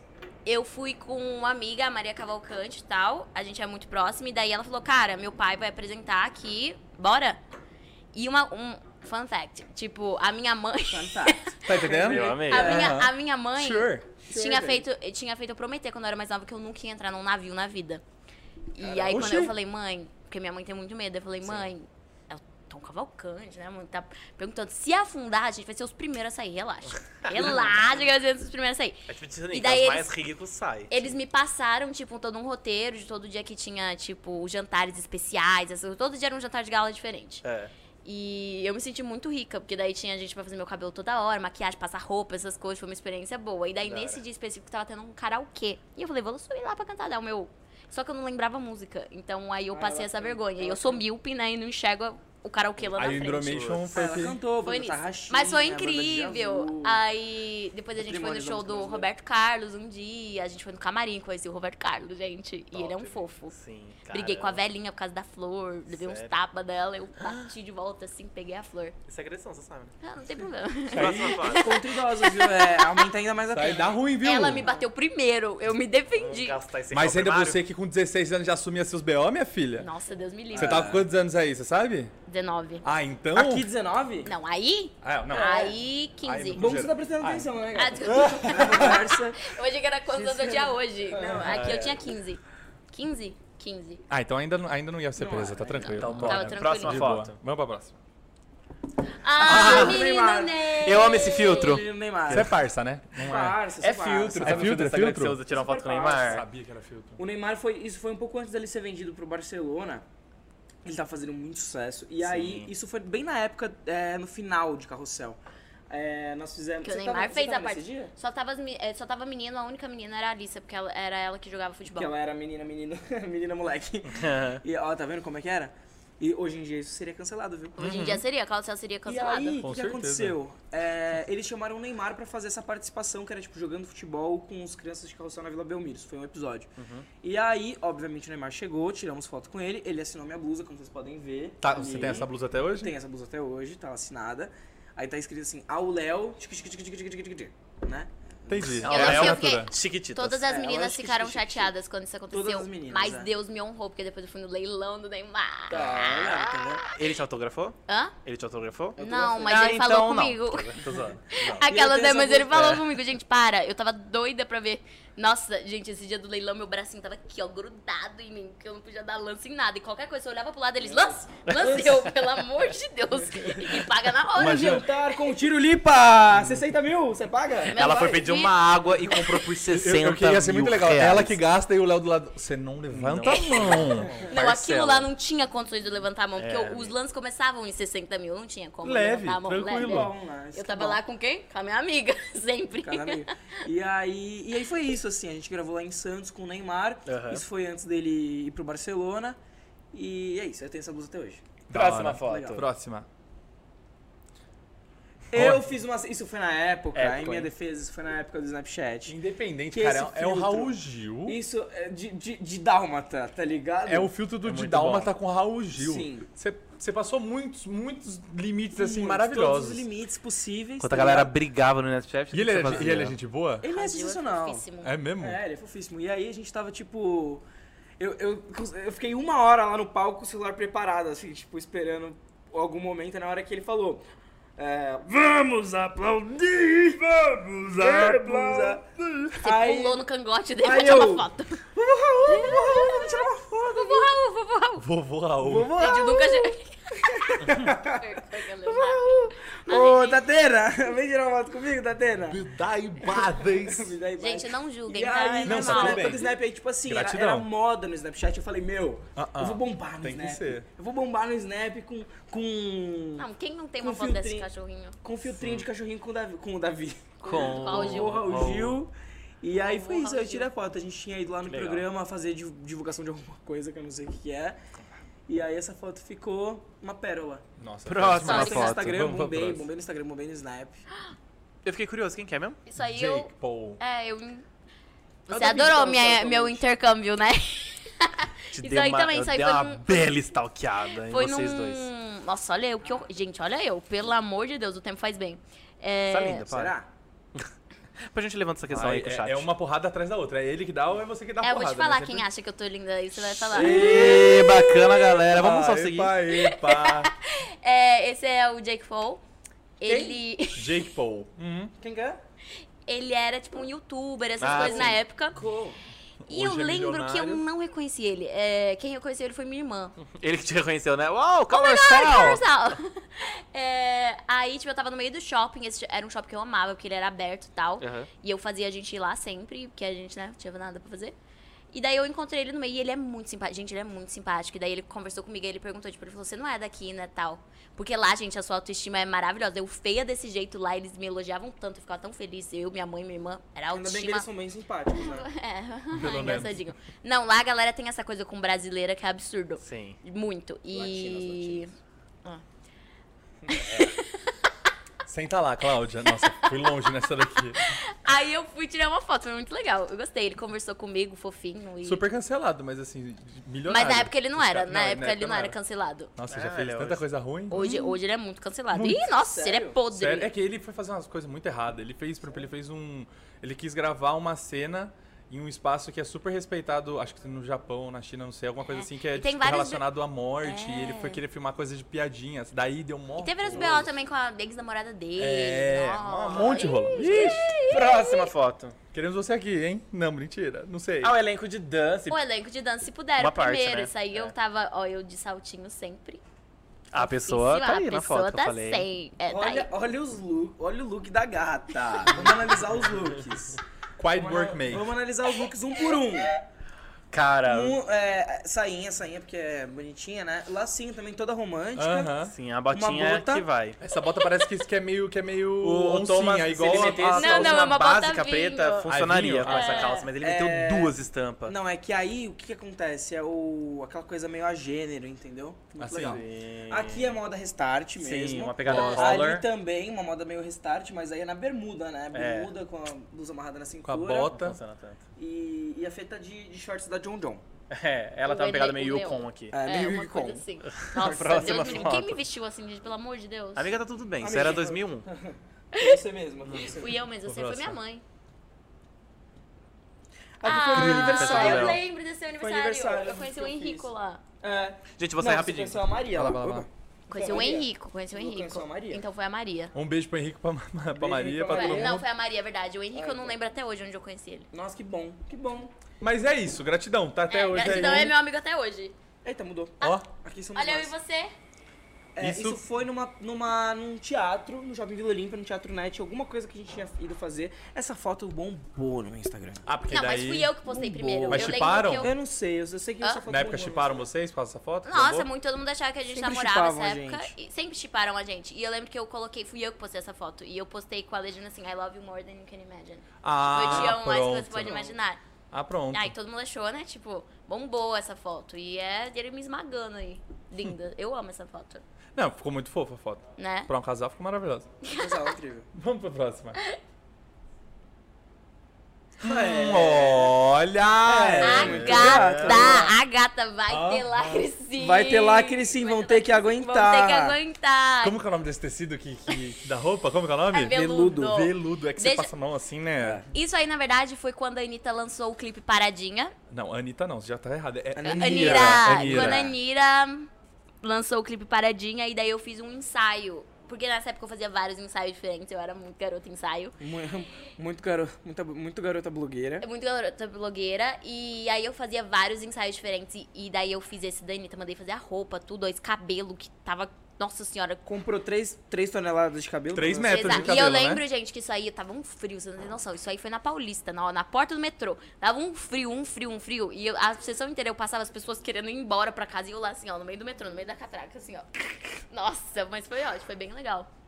eu fui com uma amiga, a Maria Cavalcante e tal. A gente é muito próxima. E daí ela falou: Cara, meu pai vai apresentar aqui. Bora! E uma, um. Fun fact: Tipo, a minha mãe. Tá entendendo? Eu amei. A minha, Aham. a minha mãe É. Sure. tinha, feito, eu tinha feito eu prometer quando eu era mais nova que eu nunca ia entrar num navio na vida. E aí, quando eu falei, mãe, porque minha mãe tem muito medo, eu falei, mãe, é o Tom Cavalcante, né, mãe? Tá perguntando se afundar, a gente vai ser os primeiros a sair, relaxa. Relaxa, que vai ser os primeiros a sair. É tipo Disney, E que os daí eles- mais ricos saem. Eles me passaram, tipo, todo um roteiro de todo dia que tinha, tipo, jantares especiais, essas- todo dia era um jantar de gala diferente. É. E eu me senti muito rica, porque daí tinha gente pra fazer meu cabelo toda hora, maquiagem, passar roupa, essas coisas, foi uma experiência boa. E daí nesse dia específico tava tendo um karaokê. E eu falei, vou subir lá pra cantar, dar o Ah, meu. Só que eu não lembrava a música. Então aí eu passei essa vergonha. E eu sou míope, né? E não enxergo o karaokê lá na A frente. Andromation Ah, foi ela que... cantou, Foi foi nisso. Rachi, Mas foi incrível. Ah. Aí depois a gente foi no primórdio da show música do brasileira. Roberto Carlos um dia. A gente foi no camarim, conheci o Roberto Carlos, gente. E ele é um fofo. Sim, cara. Briguei com a velhinha por causa da flor, levei uns Sério? tapas dela, eu bati de volta assim, peguei a flor. Isso é agressão, você sabe, né? Ah, não tem problema. Próxima fase. Contra idosos, viu? É, aumenta ainda mais a Aí pena. dá ruim, viu? Ela me bateu primeiro, eu me defendi. Vamos gastar esse Mas pau ainda primário? você que com 16 anos já assumia seus BO, minha filha? Nossa, Deus me livre. Você tá- tava com quantos anos aí, você sabe? 19. Ah, então... Aqui 19? Não, aí? Ah, não. é. Aí, 15. Aí, Bom que você tá prestando atenção, né, Ah, cara? desculpa. Conversa. eu achei que era quantos anos eu tinha hoje. Não, aqui eu tinha 15. 15? 15. Ah, então ainda, não- ainda não ia ser presa, tá tranquilo. Então, é, Tava bora. tranquilo. Próxima De boa. foto. Vamos pra próxima. Ah, menino Neymar. Ney! Eu amo esse filtro. Neymar. Você é parça, né? Parça, É parça. filtro, É sabe o filtro filtro, do é Instagram que filtro? você usa tirar uma foto com o Super fácil. Neymar? Sabia que era filtro. O Neymar foi. Isso foi um pouco antes dele ser vendido pro Barcelona. Ele tá fazendo muito sucesso. E aí, isso foi bem na época, é, no final de Carrossel. É, nós fizemos. Que o Você Neymar tava- você fez tava a nesse parte. dia? Só tava, as me- eh, só tava menino, a única menina era a Alissa, porque ela, era ela que jogava futebol. Que ela é era menina, menino, menina, moleque. e ó, tá vendo como é que era? E hoje em dia isso seria cancelado, viu? Hoje em dia seria, a Calcel seria cancelada. E aí, o que Com que certeza. aconteceu? É, eles chamaram o Neymar pra fazer essa participação, que era tipo jogando futebol com os crianças de carrossel na Vila Belmiro. Isso foi um episódio. E aí, obviamente, o Neymar chegou, tiramos foto com ele, ele assinou minha blusa, como vocês podem ver. Tá, ali. você tem essa blusa até hoje? Tem essa blusa até hoje, tá assinada. Aí tá escrito assim, ao Léo, tic, tic, tic, tic, tic, tic, tic, tic", né? Entendi. Eu É não sei, uma eu fiquei... Chiquititas. Todas as É, eu meninas acho que ficaram sim, sim, sim. chateadas quando isso aconteceu. Todas as meninas, mas é. Deus me honrou, porque depois eu fui no leilão do Neymar. Tá, olha, tá vendo? Ele te autografou? Hã? Ele te autografou? Não, mas Ah, ele então falou não. comigo. Tá Tô zoando. E Aquela eu É. tenho né, mas essa ele falou comigo, gente, para. Eu tava doida pra ver. Nossa, gente, esse dia do leilão, meu bracinho tava aqui, ó, grudado em mim, que eu não podia dar lance em nada. E qualquer coisa, eu olhava pro lado, eles, lance, lance eu, pelo amor de Deus. E paga na hora. Um jantar com o Tiro Lipa! 60 mil, você paga? Ela foi pai, pedir vi- uma água e comprou por 60 Eu, eu queria ser muito mil legal. reais. Ela que gasta e o Léo do lado. Você não levanta a mão. Não, Marcelo. aquilo lá não tinha condições de eu levantar a mão, porque É, eu- os lances começavam em 60 mil, não tinha como Leve, levantar a mão. tranquilo. leve. Bom, né? Isso Eu que tava é bom. lá com quem? Com a minha amiga, sempre. Cada amigo. E aí, e aí foi isso, assim, a gente gravou lá em Santos com o Neymar. Aham. Isso foi antes dele ir pro Barcelona. E é isso, eu tenho essa blusa até hoje. Próxima Legal. foto. Próxima. Eu fiz uma. Isso foi na época, Época, em minha hein? defesa, isso foi na época do Snapchat. Independente, Que cara. esse É o filtro- Raul Gil. Isso é de, de, de dálmata, tá ligado? É o filtro do Uhum. É muito Didalma bom. tá com o Raul Gil. Sim. Você você passou muitos, muitos limites, assim, Todos maravilhosos. os limites possíveis. Enquanto a tá galera ligado? brigava no Netflix, E ele, é, e ele é gente boa? Ele é Meu Deus, sensacional. fofíssimo. É mesmo? É, ele é fofíssimo. E aí a gente tava tipo. Eu, eu, eu fiquei uma hora lá no palco com o celular preparado, assim, tipo, esperando algum momento. Na hora que ele falou: é, Vamos aplaudir! Vamos aplaudir! Você Aí- pulou Um no cangote dele pra Aí tirar eu- uma foto. Vovô Raul, vovô Raul, vamos tirar uma foto! Vovô Raul, vovô Raul. Vovô Raul. Vovô Gente, Raul, eu nunca... Foi que eu lembrava. Raul! Ô, Tatena, vem tirar uma foto comigo, Tatena! Daibades. Me dá aí, vai. Gente, não julguem, E tá? É aí, Não, não, tá tudo na normal. época bem. do Snap aí, tipo assim, era, Gratidão. era moda no Snapchat, eu falei, meu, Ah, ah. eu vou bombar no Tem que Snap. ser. Eu vou bombar no Snap com. com. Não, quem não tem uma Com foto desse filtrinho. cachorrinho? com filtrinho de cachorrinho com o Davi. Com o Davi. Com Raul Gil. Com o Raul Gil. E aí foi Com o isso, Raul eu tirei a foto. A gente tinha ido lá no legal. programa fazer div- divulgação de alguma coisa que eu não sei o que que é. E aí essa foto ficou uma pérola. Nossa, Próxima Só Uma no foto. Instagram, Vamos pra bombei, próxima. bombei no Instagram, bombei no Snap. Eu fiquei curioso, quem que é mesmo? Isso aí eu... Jake Paul. É, eu... Você da adorou Beatles, minha, meu atualmente. intercâmbio, né? Te Isso dei aí uma, também, eu isso aí dei foi uma num- bela stalkeada em Foi vocês num... dois. Nossa, olha eu que eu... Gente, olha eu. Pelo amor de Deus, o tempo faz bem. É... Tá linda, para. Será? Depois a gente levanta essa questão Ah, aí com o chat. é, é uma porrada atrás da outra. É ele que dá ou é você que dá a É, eu vou porrada? te falar né? quem Sempre- acha que eu tô linda aí, você vai falar. Ê, bacana, galera. Vamos só Ah, seguir. Epa, epa. É, esse é o Jake Paul. Ele, Jake Paul. Quem que é? ele era tipo um youtuber, essas Ah, coisas sim. na época. E eu Hoje é lembro que eu milionário. não reconheci ele. É, quem reconheceu ele foi minha irmã. Ele que te reconheceu, né? Uau, Cara, comercial! Universal. É, aí, tipo, eu tava no meio do shopping. Esse era um shopping que eu amava, porque ele era aberto e tal. Aham. E eu fazia a gente ir lá sempre, porque a gente, né, não tinha nada pra fazer. E daí eu encontrei ele no meio e ele é muito simpático. Gente, ele é muito simpático. E daí ele conversou comigo e ele perguntou, tipo, ele falou, você não é daqui, né, tal. Porque lá, gente, a sua autoestima é maravilhosa. Eu feia desse jeito lá, eles me elogiavam tanto, eu ficava tão feliz. Eu, minha mãe, minha irmã, era Ainda bem que autoestima eles são bem simpáticos, né? é, engraçadinho. Não, lá a galera tem essa coisa com brasileira que é absurdo. Sim. Muito. E. Senta lá, Cláudia. Nossa, fui longe nessa daqui. Aí eu fui tirar uma foto, foi muito legal. Eu gostei. Ele conversou comigo, fofinho. E... Super cancelado, mas assim, milionário. Mas na época ele não era, na época ele não era cancelado. cancelado. Nossa, já fez tanta coisa ruim. Hoje, hoje ele é muito cancelado. Hum. Muito. Ih, nossa, ele é podre. Sério, é que ele foi fazer umas coisas muito erradas. Ele fez, por exemplo, ele fez um. Ele quis gravar uma cena em um espaço que é super respeitado, acho que no Japão, na China, não sei, alguma coisa assim, que é E tem tipo, vários- relacionado à morte. E ele É. foi querer filmar coisas de piadinhas. Daí deu mó. E teve as rolo. BO também com a ex-namorada dele. É, nossa. um monte de rolo. Ixi, Próxima foto. queremos você aqui, hein? Não, mentira, não sei. Ah, o elenco de dança. O elenco de dança, se puder, Uma o parte, primeiro. né? Isso aí eu tava, ó, eu de saltinho sempre. A pessoa Isso, tá a aí na pessoa foto que tá eu falei. sem. É, tá Olha, aí. olha, os look, olha o look da gata. Vamos analisar os looks. Quiet Workmate. Vamos analisar os looks um por um. É. Cara, um é, sainha, sainha, porque é bonitinha, né? Lacinho também, toda romântica. Aham. sim, a botinha é bota. que vai. Essa bota parece que, que é meio, que é meio O, o oncinha, Thomas, é igual se ele a- metesse a- Não, não, é uma bota básica vinho. preta, funcionaria vinho? com essa É. calça, mas ele meteu É. duas estampas. Não, é que aí o que, que acontece? É o, aquela coisa meio a gênero, entendeu? Muito Assim, legal. Sim. Aqui é moda restart mesmo. Sim, uma pegada Ah, collar. Ali também, uma moda meio restart, mas aí é na bermuda, né? Bermuda com a blusa amarrada na com a cintura. Não bota. funciona tanto. E, e a feta de, de shorts da John John. É, ela tá O uma pegada ele- meio o meu. Yukon aqui. É, É, meio uma Yukon. coisa assim. Nossa, Próxima Deus me livre. Quem foto. me vestiu assim, gente? Pelo amor de Deus. Amiga, tá tudo bem. Isso Amiga, era eu- 2001. Foi Você É mesmo. foi Você. Fui eu, mas eu sei, foi Próxima. minha mãe. Ah, foi no meu aniversário. eu lembro desse seu aniversário. aniversário Eu conheci que o eu fiz. Henrico lá. É. Gente, vou Não, sair você rapidinho. conheceu a Maria. Vai lá, lá. vai lá, vai lá. Conheci Foi a o Maria. Henrico, conheci o Eu Henrico. conheço a Maria. Então foi a Maria. Um beijo pro Henrique, pra, pra Henrique, Maria, pra pra todo Maria. mundo. Não, foi a Maria, é verdade. O Ah, Henrico eu não então. lembro até hoje onde eu conheci ele. Nossa, que bom. Que bom. Mas é isso, gratidão, tá até é, hoje gratidão aí. é meu amigo até hoje. Eita, mudou. Ó, Aqui somos Olha, eu e nós. você. É, isso... Isso- foi numa, numa, num teatro, no Shopping Vila Olímpia, no Teatro Net, alguma coisa que a gente tinha ido fazer. Essa foto bombou no meu Instagram. ah, porque Não, daí... mas fui eu que postei primeiro. Mas eu chiparam? lembro que Eu eu... não sei, eu, eu sei que Hã? essa foto Na época bombou. chiparam vocês por causa dessa foto? Nossa, Bombou? muito todo mundo achava que a gente Sempre namorava chipavam nessa a época. gente. E sempre chiparam a gente. E eu lembro que eu coloquei, fui eu que postei essa foto. E eu postei com a legenda assim, I love you more than you can imagine. Ah, eu te amo um mais que você pronto. pode imaginar. Ah, pronto. Aí todo mundo achou, né? Tipo, bombou essa foto. E é ele me esmagando aí. Linda. Eu amo essa foto. Não, ficou muito fofa a foto. Né? Pra um casal ficou maravilhosa. Casal, incrível. Vamos pra próxima. É. Olha! A é. gata, a gata vai ter lacre sim. Vai ter lacre sim, vão ter que Vão aguentar. ter que aguentar. Como que é o nome desse tecido que, que- da roupa? Como que é o nome? Ah, É veludo. Veludo, veludo. É que você Deixa- passa a mão assim, né? Isso aí, na verdade, foi quando a Anitta lançou o clipe Paradinha. Não, Anitta não, você já tá errado. É Anira. Anira. Anira. Quando a Anira lançou o clipe Paradinha, e daí eu fiz um ensaio. Porque nessa época eu fazia vários ensaios diferentes, eu era muito garota ensaio. Mu- Muito, garo, muita, muito garota blogueira. É muito garota blogueira. E aí eu fazia vários ensaios diferentes. e- E daí eu fiz esse da Anitta, mandei fazer a roupa, tudo, esse cabelo que tava. Nossa senhora, Comprou 3 toneladas de cabelo. Três né? metros de Exato. E cabelo, eu lembro, né? gente, que isso aí tava um frio, você não tem noção. Isso aí foi na Paulista, na, na porta do metrô. Tava um frio, um frio, um frio. E eu- a sessão inteira eu passava as pessoas querendo ir embora pra casa e eu lá assim, ó, no meio do metrô, no meio da catraca, assim, ó. Nossa, mas foi ótimo, foi bem legal.